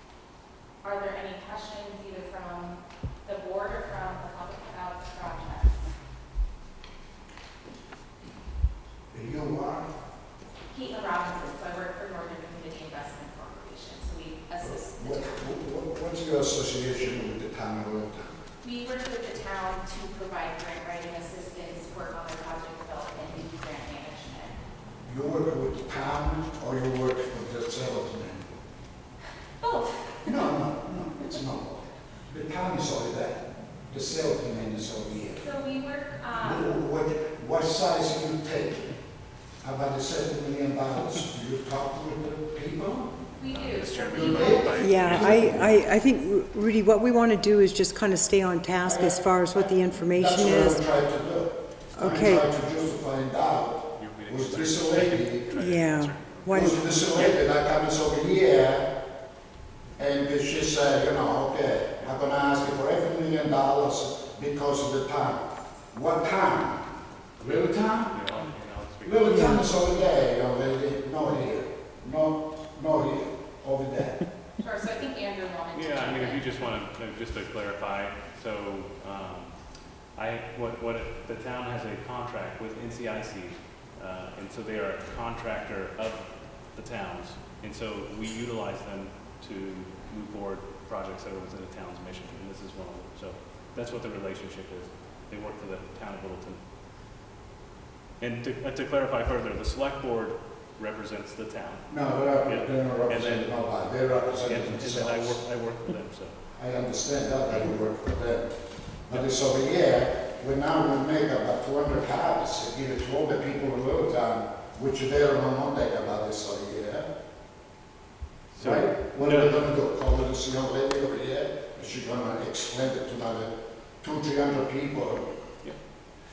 Robinson, so I work for Northern Community Investment Corporation, so we assist the What- town. what- What's your association with the town of Old Town? We work with the town to provide grant writing assistance, work on the project development, and do grant management. You work with the town or you work with the settlement? Both. No, no, no, it's not. The town is over there, the settlement is over here. So we work, um, Wh- What, what size you take? About the seven million dollars, do you talk with the people? we do. So Mr. we Mayor? work- Yeah, I, I, I think, Rudy, what we want to do is just kind of stay on task as far as what the information That's is. what I'm trying to do. Okay. I'm trying to just find out, was this lady Yeah. Why was don't- disappointed, I come this over here, and she said, you know, okay, I'm gonna ask you for every million dollars because of the town. What town? Little town? Little town is over there, you know, they, they, no here, no, no here, over there. Sure, so I think Andrew wanted to. Yeah, I mean, jump if you in. just want to, just to clarify, so, um, I, what, what, if the town has a contract with NCIC, uh, and so they are a contractor of the towns, and so we utilize them to move forward projects that are within the town's mission, and this is one of them, so that's what the relationship is. They work for the town of Littleton. And to, and to clarify further, the select board represents the town, No, they're Yeah. not, they're not representing nobody, they're and, representing and then I work, themselves. I work for them, so. I understand that, that you work for them. But it's over here, we now we make about two hundred copies, and give it to all the people in Little Town, which they don't know nothing about this over here. So- Right? What are No. we gonna do, call this young lady over here, and she's gonna explain it to another two, three hundred people? Yeah.